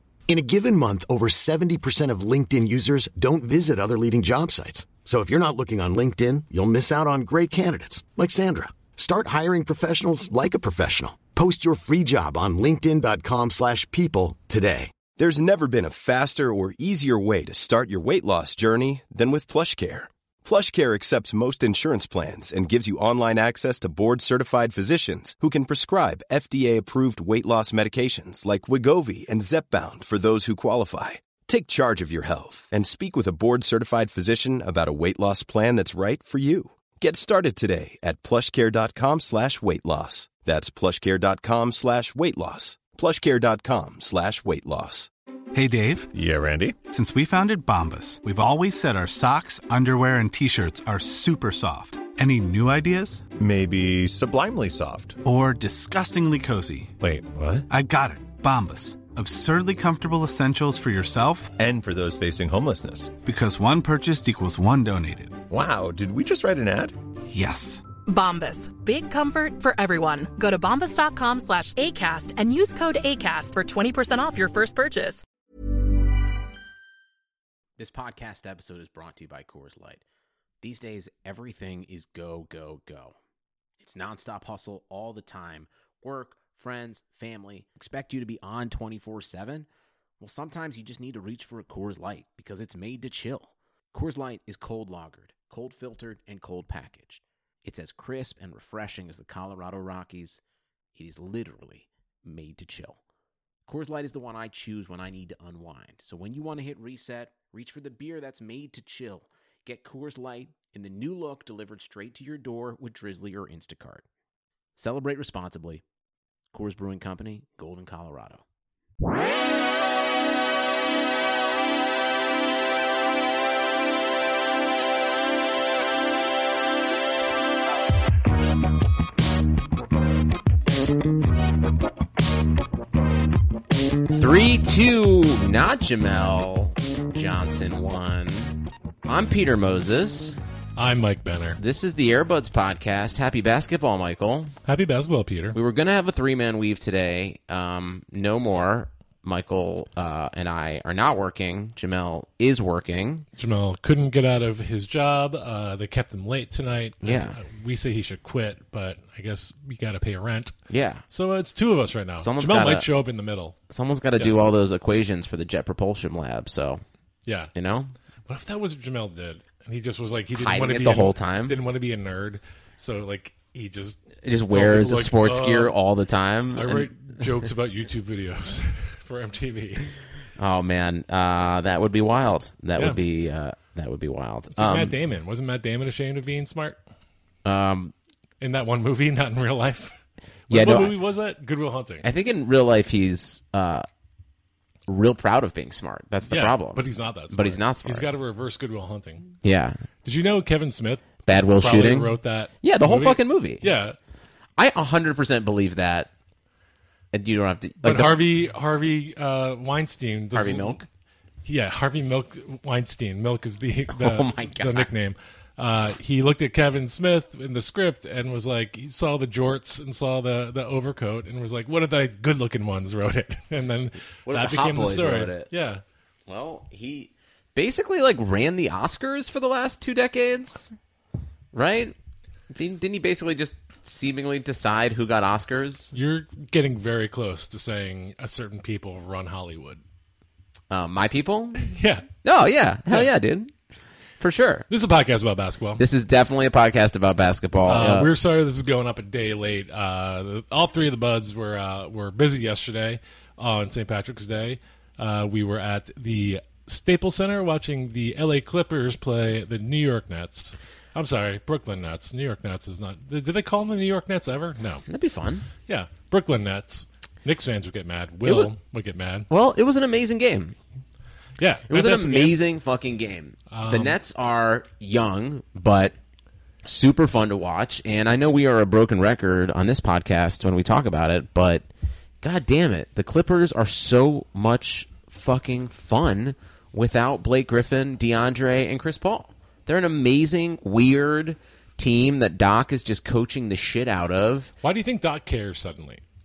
In a given month, over 70% of LinkedIn users don't visit other leading job sites. So if you're not looking on LinkedIn, you'll miss out on great candidates like Sandra. Start hiring professionals like a professional. Post your free job on linkedin.com/people slash people today. There's never been a faster or easier way to start your weight loss journey than with PlushCare. PlushCare accepts most insurance plans and gives you online access to board-certified physicians who can prescribe FDA-approved weight loss medications like Wigovi and Zepbound for those who qualify. Take charge of your health and speak with a board-certified physician about a weight loss plan that's right for you. Get started today at plushcare.com slash weight loss. That's plushcare.com slash weight loss. Plushcare.com slash weight loss. Hey, Dave. Yeah, Randy. Since we founded Bombus, we've always said our socks, underwear, and t shirts are super soft. Any new ideas? Maybe sublimely soft. Or disgustingly cozy. Wait, what? I got it. Bombus. Absurdly comfortable essentials for yourself And for those facing homelessness. because one purchased equals one donated. Wow, did we just write an ad? Yes. Bombas. Big comfort for everyone. Go to bombas.com slash ACAST and use code ACAST for 20% off your first purchase. This podcast episode is brought to you by Coors Light. These days, everything is go, go, go. It's nonstop hustle all the time. Work, friends, family expect you to be on 24 7. Well, sometimes you just need to reach for a Coors Light because it's made to chill. Coors Light is cold lagered, cold filtered, and cold packaged. It's as crisp and refreshing as the Colorado Rockies. It is literally made to chill. Coors Light is the one I choose when I need to unwind. So when you want to hit reset, reach for the beer that's made to chill. Get Coors Light in the new look delivered straight to your door with Drizzly or Instacart. Celebrate responsibly. Coors Brewing Company, Golden, Colorado. Three, two, not Jamel Johnson, one. I'm Peter Moses. I'm Mike Benner. This is the Airbuds podcast. Happy basketball, Michael. Happy basketball, Peter. We were going to have a three man weave today. Um, no more. Michael uh, and I are not working. Jamel is working. Jamal couldn't get out of his job. Uh, they kept him late tonight. Yeah. Uh, we say he should quit, but I guess we got to pay rent. Yeah. So it's two of us right now. Someone's Jamal gotta- might show up in the middle. Someone's got to do all those equations for the Jet Propulsion Lab. So, Yeah. you know, What if that was what Jamal did? And he just was like, he didn't Hiding want it to be the a- whole time? Didn't want to be a nerd. So, like, he just. it just told wears people, a like, sports "Uh, gear all the time. I and- write jokes about YouTube videos for MTV. oh, man. Uh, that would be wild. That Yeah. would be. Uh, that would be wild. It's like Matt Damon. Wasn't Matt Damon ashamed of being smart um, in that one movie, not in real life? Yeah, what no, I- movie was that? Goodwill Hunting. I think in real life he's uh, real proud of being smart. That's the Yeah, problem. But he's not that smart. But he's not smart. He's got a reverse Goodwill Hunting. yeah, Did you know Kevin Smith bad will probably shooting. wrote that? yeah, the whole fucking movie. Yeah, I 100% believe that. And you don't have to. Like but the- Harvey Harvey uh, Weinstein. does- Harvey Milk? Yeah, Harvey Milk Weinstein. Milk is the the, Oh my the God. nickname. Uh, he looked at Kevin Smith in the script and was like, he saw the jorts and saw the, the overcoat and was like, one of the good looking ones wrote it. And then One of that the hot became the boys story. wrote it. Yeah. Well, he basically like ran the Oscars for the last two decades, right? Didn't didn't he basically just seemingly decide who got Oscars? You're getting very close to saying a certain people run Hollywood. Uh, my people? Yeah. Oh, yeah. Hell yeah, dude. For sure. This is a podcast about basketball. This is definitely a podcast about basketball. Uh, Uh, we're sorry this is going up a day late. Uh, the, all three of the buds were uh, were busy yesterday on St. Patrick's Day. Uh, we were at the Staples Center watching the LA Clippers play the New York Nets. I'm sorry, Brooklyn Nets. New York Nets is not. Did they call them the New York Nets ever? No. that'd be fun. Yeah, Brooklyn Nets. Knicks fans would get mad. It Will was- would get mad. Well, it was an amazing game. Yeah, It was an fantastic game. amazing fucking game. the Nets are young, but super fun to watch. And I know we are a broken record on this podcast when we talk about it, but god damn it, the Clippers are so much fucking fun without Blake Griffin, DeAndre, and Chris Paul. They're an amazing, weird team that Doc is just coaching the shit out of. Why do you think Doc cares suddenly?